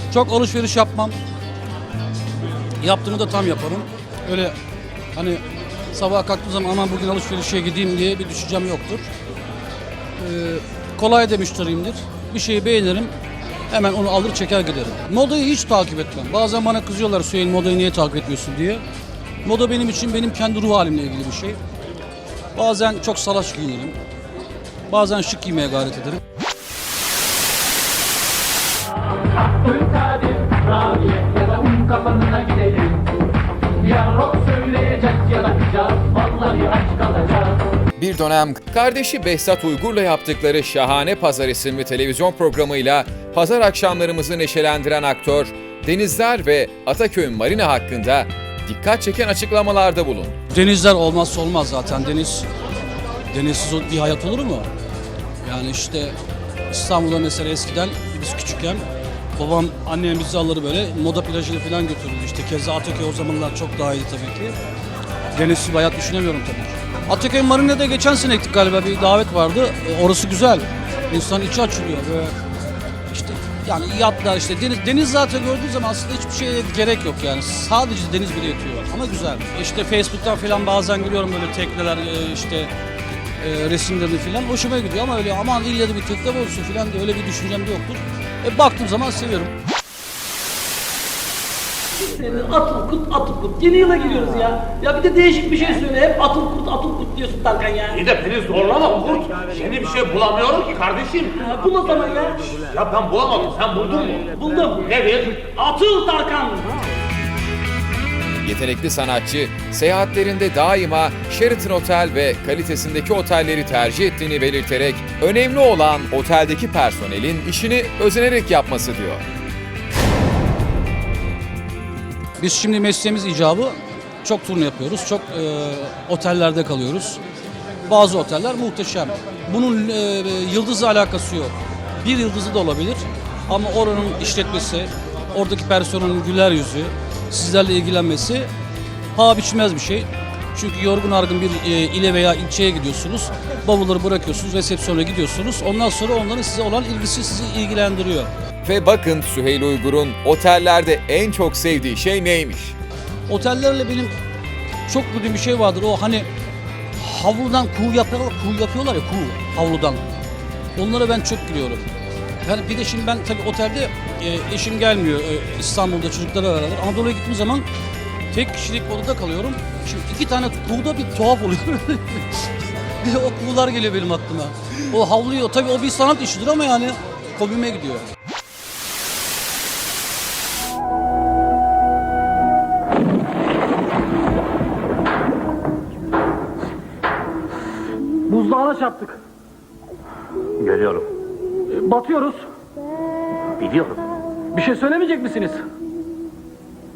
Çok alışveriş yapmam. Yaptığımı da tam yaparım. Öyle hani sabah kalktığım zaman aman bugün alışverişe gideyim diye bir düşüncem yoktur. Ee, kolay da müşteriyimdir. Bir şeyi beğenirim. Hemen onu alır çeker giderim. Modayı hiç takip etmem. Bazen bana kızıyorlar Süheyl modayı niye takip etmiyorsun diye. Moda benim için benim kendi ruh halimle ilgili bir şey. Bazen çok salaş giyinirim. Bazen şık giymeye gayret ederim. Bir dönem kardeşi Behzat Uygur'la yaptıkları Şahane Pazar isimli televizyon programıyla pazar akşamlarımızı neşelendiren aktör, denizler ve Ataköy'ün marina hakkında dikkat çeken açıklamalarda bulundu. Denizler olmazsa olmaz zaten. Deniz denizsiz bir hayat olur mu? Yani işte İstanbul'da mesela eskiden biz küçükken babam annem bizi alır böyle moda plajına falan götürürdü. İşte keza Ataköy o zamanlar çok daha iyiydi tabii ki. Denizsiz bir hayat düşünemiyorum tabii ki. Ataköy Marina'da geçen sene gittik galiba bir davet vardı. E, orası güzel. İnsanın içi açılıyor ve işte yani yatlar işte deniz, deniz zaten gördüğün zaman aslında hiçbir şeye gerek yok yani. Sadece deniz bile yetiyor ama güzel. İşte Facebook'tan falan bazen görüyorum böyle tekneler e, işte e, resimlerini falan hoşuma gidiyor ama öyle aman illa da bir tekne olsun falan diye öyle bir düşüncem de yoktur. E, baktığım zaman seviyorum. Senin atıl kut atıl kut. Yeni yıla giriyoruz ya. Ya bir de değişik bir şey söyle. Hep atıl kut atıl kut diyorsun Tarkan ya. İyi de beni zorlama Kurt. Yeni bir şey bulamıyorum ki kardeşim. ya bul o zaman ya. Ya ben bulamadım. Sen buldun mu? Buldum. Nedir? Atıl Tarkan. Yetenekli sanatçı, seyahatlerinde daima Sheraton Otel ve kalitesindeki otelleri tercih ettiğini belirterek önemli olan oteldeki personelin işini özenerek yapması diyor. Biz şimdi mesleğimiz icabı çok turne yapıyoruz. Çok e, otellerde kalıyoruz. Bazı oteller muhteşem. Bunun e, yıldızla alakası yok. Bir yıldızı da olabilir. Ama oranın işletmesi, oradaki personelin güler yüzü, sizlerle ilgilenmesi paha biçilmez bir şey. Çünkü yorgun argın bir e, ile veya ilçeye gidiyorsunuz. Bavulları bırakıyorsunuz, resepsiyona gidiyorsunuz. Ondan sonra onların size olan ilgisi sizi ilgilendiriyor. Ve bakın Süheyl Uygur'un otellerde en çok sevdiği şey neymiş? Otellerle benim çok bildiğim bir şey vardır. O hani havludan kuğu yapıyorlar, kuğu yapıyorlar ya kuğu havludan. Onlara ben çok gülüyorum. Yani bir de şimdi ben tabii otelde e, eşim gelmiyor e, İstanbul'da çocuklarla beraber. Anadolu'ya gittiğim zaman tek kişilik odada kalıyorum. Şimdi iki tane kuğuda bir tuhaf oluyor. bir de o kuğular geliyor benim aklıma. O havluyor tabii o bir sanat işidir ama yani komiğime gidiyor. Buzdağına çarptık. Görüyorum. E, batıyoruz. Biliyorum. Bir şey söylemeyecek misiniz?